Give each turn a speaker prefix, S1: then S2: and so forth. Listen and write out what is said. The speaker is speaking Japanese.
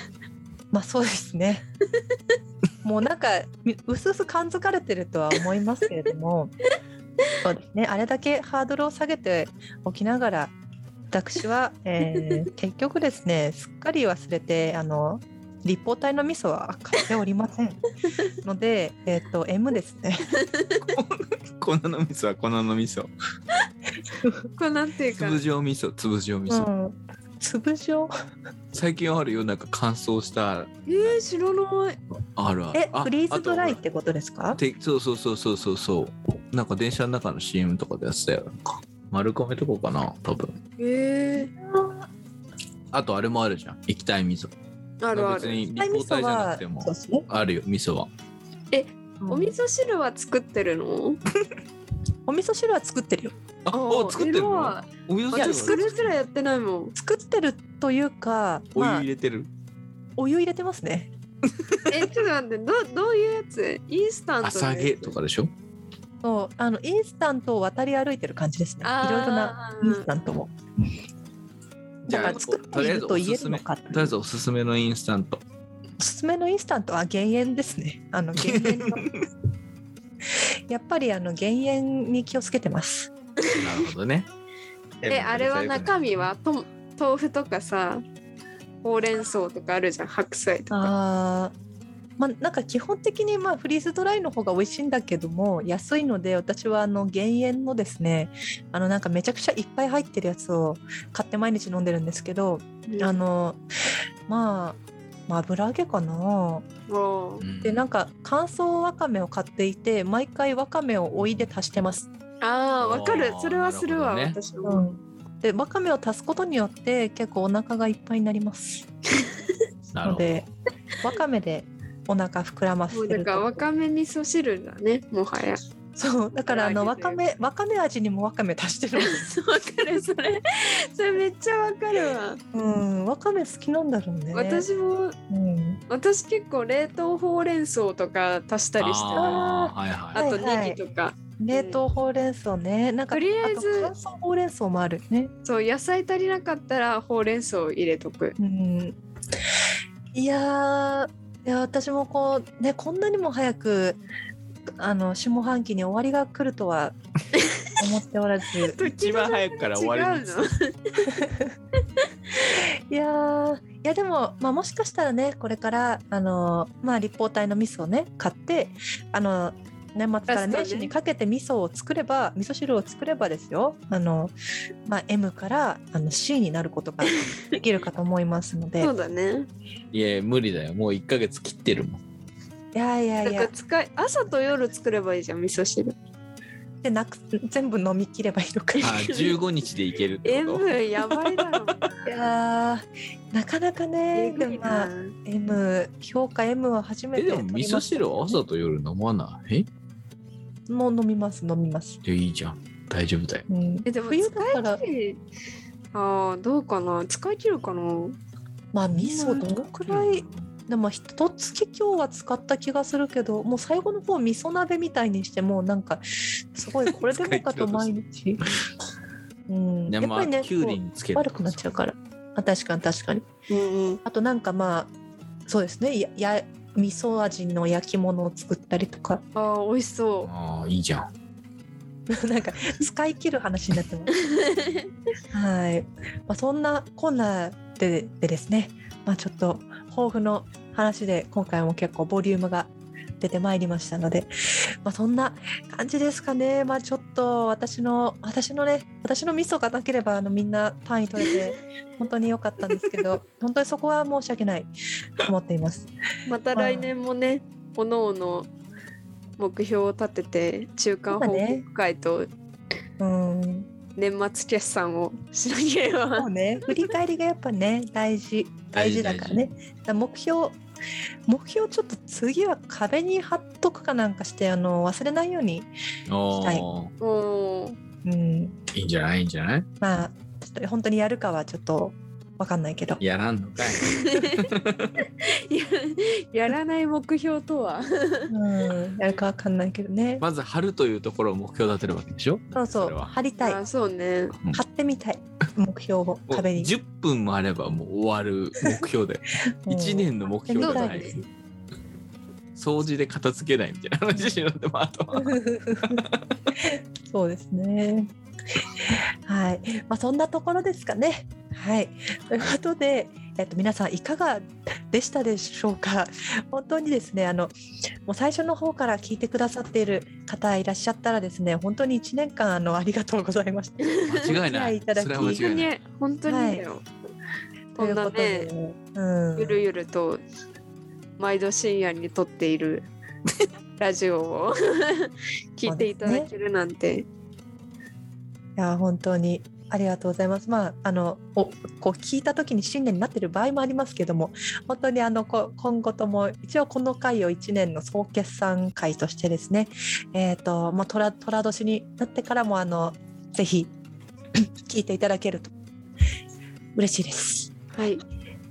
S1: まあそうですね。もうなんかみうすうす感づかれてるとは思いますけれども、そうですね。あれだけハードルを下げておきながら、私は、えー結局ですね、すっかり忘れてあの立方体の味噌は買っておりませんので、えっ、と M ですね。
S2: 粉の味噌は粉の味噌。
S3: これなんていうか。
S2: 粒状味噌、粒状 味噌。
S1: うん粒状
S2: 最近あるよ、なんか乾燥した
S3: えー、知らない。
S2: あるある。
S1: え
S2: あ
S1: フリーズドライ
S2: あ
S1: っ
S2: と
S1: てことですか
S2: てそうそうそうそうそうそうなんか電車の中の CM とかでやってたよなんか丸亀とかかな多分
S3: えー、
S2: あとあれもあるじゃん液体味噌
S3: あるあ
S2: 別
S3: る。
S2: に立方体じゃなくても
S1: そうですね
S2: あるよ味噌は
S3: お味噌汁は作ってるの？
S1: お味噌汁は作ってるよ
S2: あお作ってるの
S3: 偉い
S2: お味噌
S3: 私そ
S2: 汁
S3: れすらやってないもん。
S1: 作ってるというか
S2: お湯
S1: まあ
S2: 入れてる、
S1: お湯入れてますね
S3: え、ちょっと待って、どどういうやつ？インスタントのやつ。
S2: 朝げとかでしょ
S1: そうあのインスタントを渡り歩いてる感じですね
S3: あー
S1: いろいろなインスタントも
S2: じ
S1: だか
S2: ゃあ
S1: ら作っていると
S2: とりあえ
S1: 言え
S2: ずおすす
S1: るの
S2: めと
S1: かと
S2: りあえずおすすめのインスタント
S1: おすすめのインスタントは減塩ですねあの減 塩のやっぱりあの減塩に気をつけてます
S2: なるほ どね
S3: え、あれは中身はと豆腐とかさ、ほうれん草とかあるじゃん、白菜とか。
S1: あーまあ、なんか基本的にまあフリーズドライの方が美味しいんだけども安いので私はあの減塩のですねあのなんかめちゃくちゃいっぱい入ってるやつを買って毎日飲んでるんですけど、
S3: うん
S1: あのまあ、まあ、油揚げかな
S3: もう
S2: うん
S1: でなんか乾燥わかめを買っていて毎回わかめをおいで足してます、
S3: ああ、わかる
S2: あ。ー
S3: それはするわ、
S2: なるほど
S3: 私も。
S1: でわかめを足すことによって結構お腹がいっぱいになります
S2: なる
S1: の
S2: ほど
S1: でわかめでお腹膨らませ
S3: もう
S1: て
S3: だ
S1: る
S3: からわかめ味噌汁だね、もはや。
S1: そうだからあの
S3: 唐
S1: わ
S3: 揚げで
S1: かめわかめ味にもわかめ足し てるんで
S3: そ
S1: す
S3: うわかるそれ それめっちゃわかるわ、
S1: うんわかめ好きなんだろうね
S3: 私も
S1: うん
S3: 私結構冷凍ほうれん草とか足したりしてるあ
S2: あーはいはい。
S3: と
S1: はいはい
S3: ネギとか、
S1: 冷凍ほうれん草ねなんか
S3: とりあえず
S1: と乾燥ほうれん草もあるね
S3: そう野菜足りなかったらほうれん草を入れとく
S1: うんいやーいや私もこうねこんなにも早くあの下半期に終わりが来るとは思っておらず
S2: 一番早くから
S3: 違
S2: 終わり
S3: う
S2: に
S3: の
S1: いやーいやでも、まあ、もしかしたらねこれからあのー、まあ、立方体の味噌をね買ってあの年末から
S3: 確か
S1: 年
S3: に
S1: 始にかけて味噌を作れば味噌汁を作ればですよあの、まあ、M からあの C になることができるかと思いますので
S3: そうだ ね
S2: いや無理だよもう1ヶ月切ってるもん。
S1: いやい
S3: だ
S1: やい
S3: から
S1: や
S3: 使い朝と夜作ればいいじゃん味噌汁
S1: でなく全部飲み切ればいいのか
S2: あ15日 でいけるってこと
S3: M やばいだろ
S1: いやーなかなかね
S3: え
S1: で
S3: ぐい
S1: も
S3: な
S1: まあ M 評価 M は初め
S2: え
S1: て
S2: でも味噌汁は朝と夜飲まない
S1: もう飲みます飲みます、
S2: えいいじゃん大丈夫だよ。
S1: うん、
S3: えでも
S1: 冬だから
S3: 使い切るああどうかな使い切るかな
S1: まあ味噌どのくらいでも一月今日は使った気がするけどもう最後の方味噌鍋みたいにしてもうなんかすごいこれでもかと毎日、 うん、
S2: で
S1: やっ
S2: も
S1: ぱりね
S2: きゅうりにつけ
S1: こう
S2: る
S1: 悪くなっちゃうからあ確かに確かに
S3: うんうん
S1: あとなんかまあそうですねやや味噌味の焼き物を作ったりとか
S3: ああ美味しそ
S2: ああいいじゃん。
S1: なんか使い切る話になってます
S3: う
S1: はい、まあ、そんなこんなででですね、まあ、ちょっと抱負の話で今回も結構ボリュームが出てまいりましたので、まあ、そんな感じですかね、まあ、ちょっと私の私のね私のミスがなければあのみんな単位取れて本当に良かったんですけど本当にそこは申し訳ないと思っています。
S3: また来年もねおのおの目標を立てて中間報告会と
S1: うん
S3: 年末決算をしなければ、
S1: そうね、振り返りがやっぱね、大事、大事だからね。だから目標、目標ちょっと次は壁に貼っとくかなんかして、あの忘れないように。
S2: お
S1: はい
S2: ー
S3: もう
S1: うん、
S2: いいんじゃないいいんじゃない
S1: まあ、ちょっと本当にやるかはちょっとわかんないけど。
S2: やらんのかい。
S3: や やらない目標とは
S1: うん、やるかわかんないけどね。
S2: まず春というところを目標立てるわけでしょ
S1: そうそ
S2: れ
S1: う、
S2: は
S1: 貼りたい。
S3: あそうね
S2: うん
S1: 貼ってみたい。目標を
S2: もう
S1: 壁に。
S2: 10分もあればもう終わる目標で
S1: うん
S2: 1年の目標じゃない
S1: そう
S2: 掃除で片付けないみたいな話になってもあと は
S1: そうですね。はい、まあ、そんなところですかね。はい、ということで、えっと、皆さんいかがでしたでしょうか。本当にですね、あの、もう最初の方から聞いてくださっている方いらっしゃったらですね、本当に1年間、あの、ありがとうござい ました。
S2: 間違いな
S1: お付き合い
S2: い
S1: いただき
S2: それは間
S3: 本当
S2: 違い
S3: に
S2: ない
S3: 本当にだよ、こんな
S1: とい
S3: ね
S1: うことで、うん、
S3: ゆるゆると毎度深夜に撮ってい るラジオを聞いていただけるなんて、
S1: いや本当にありがとうございます。まああのおこう聞いた時に新年になってる場合もありますけども、本当にあのこ今後とも一応この回を1年の総決算会としてですね、えっ、とまあ虎虎年になってからもあのぜひ 聞いていただけると嬉しいです。
S3: はい